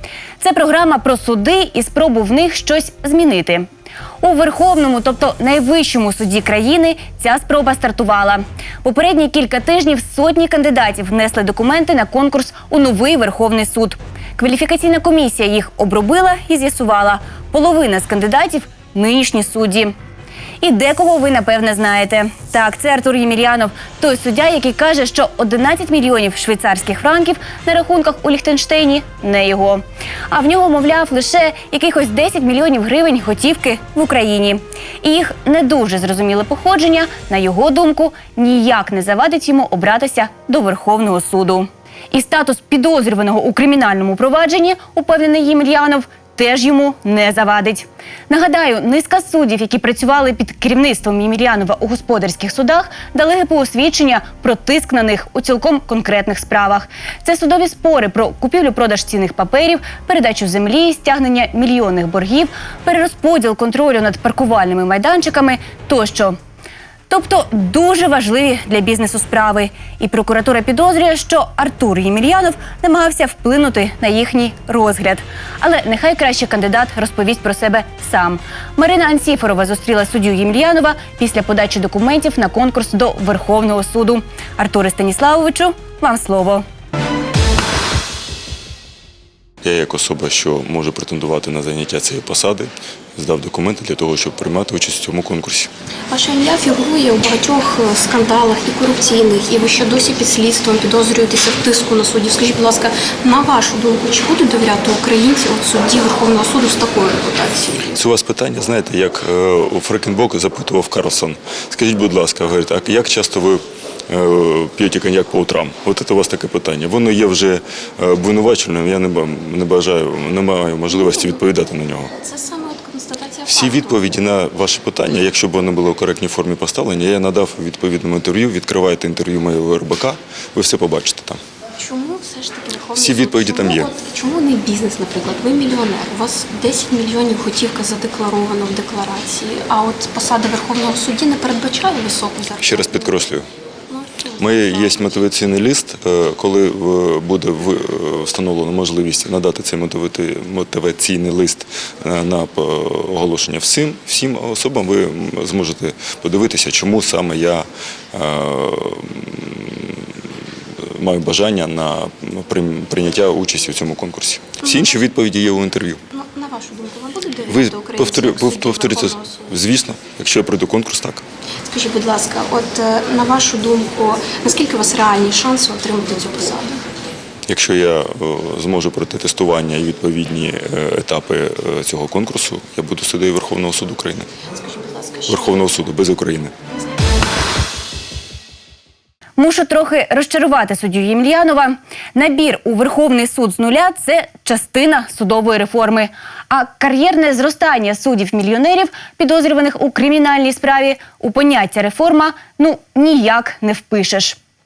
Це програма про суди і спробу в них щось змінити. У Верховному, тобто найвищому суді країни, ця спроба стартувала. Попередні кілька тижнів сотні кандидатів внесли документи на конкурс у новий Верховний суд. Кваліфікаційна комісія їх обробила і з'ясувала. Половина з кандидатів нинішні судді. І декого ви напевне знаєте. Так, це Артур Ємельянов, той суддя, який каже, що 11 мільйонів швейцарських франків на рахунках у Ліхтенштейні не його. А в нього, мовляв, лише якихось 10 мільйонів гривень готівки в Україні. І їх не дуже зрозуміле походження, на його думку, ніяк не завадить йому обратися до Верховного суду. І статус підозрюваного у кримінальному провадженні, упевнений Ємельянов, теж йому не завадить. Нагадаю, низка суддів, які працювали під керівництвом Ємельянова у господарських судах, дали ГПУ свідчення про тиск на них у цілком конкретних справах. Це судові спори про купівлю-продаж цінних паперів, передачу землі, стягнення мільйонних боргів, перерозподіл контролю над паркувальними майданчиками тощо. Тобто дуже важливі для бізнесу справи. І прокуратура підозрює, що Артур Ємельянов намагався вплинути на їхній розгляд. Але нехай краще кандидат розповість про себе сам. Марина Ансіфорова зустріла суддю Ємельянова після подачі документів на конкурс до Верховного суду. Артуре Станіславовичу, вам слово. Я як особа, що може претендувати на заняття цієї посади, здав документи для того, щоб приймати участь у цьому конкурсі. Ваше ім'я фігурує у багатьох е, скандалах і корупційних, і ви ще досі під слідством підозрюєтеся в тиску на суддів. Скажіть, будь ласка, на вашу думку, чи будуть довіряти українці от судді Верховного суду з такою репутацією? Це у вас питання, знаєте, як е, у Фрекенбоку запитував Карлсон. Скажіть, будь ласка, говорить, а як часто ви е, п'єте коньяк по утрам? От це у вас таке питання. Воно є вже обвинуваченим, я не, ба- не бажаю, не маю можливості відповідати на нього. Це саме Всі відповіді на ваші питання, якщо б вони були у коректній формі поставлені, я надав у відповідному інтерв'ю, відкриваєте інтерв'ю моєго РБК, ви все побачите там. Чому все ж таки Верховний Всі суд? відповіді Чому там є. От, чому не бізнес, наприклад? Ви мільйонер, у вас 10 мільйонів готівка задекларовано в декларації, а от посада Верховного судді не передбачає високу зарплату? Ще раз підкреслюю. Ми є мотиваційний лист, е, коли буде е, встановлено можливість надати цей мотиваційний лист е, на оголошення всім, всім особам, ви зможете подивитися, чому саме я маю бажання на прийняття участі у цьому конкурсі. Всі інші відповіді є у інтерв'ю. Ну, на вашу думку, вам будуть довіряти Ви українці повторю, як судді повторюєте, Верховного суду? звісно, якщо я пройду конкурс, так. Скажіть, будь ласка, от е, на вашу думку, наскільки у вас реальні шанси отримати цю посаду? Якщо я е, зможу пройти тестування і відповідні е, етапи цього конкурсу, я буду суддею Верховного суду України. Скажіть, будь ласка, Верховного суду без України. Мушу трохи розчарувати суддю Ємельянова. Набір у Верховний суд з нуля це частина судової реформи. А кар'єрне зростання суддів-мільйонерів, підозрюваних у кримінальній справі, у поняття реформа ну ніяк не впишеш.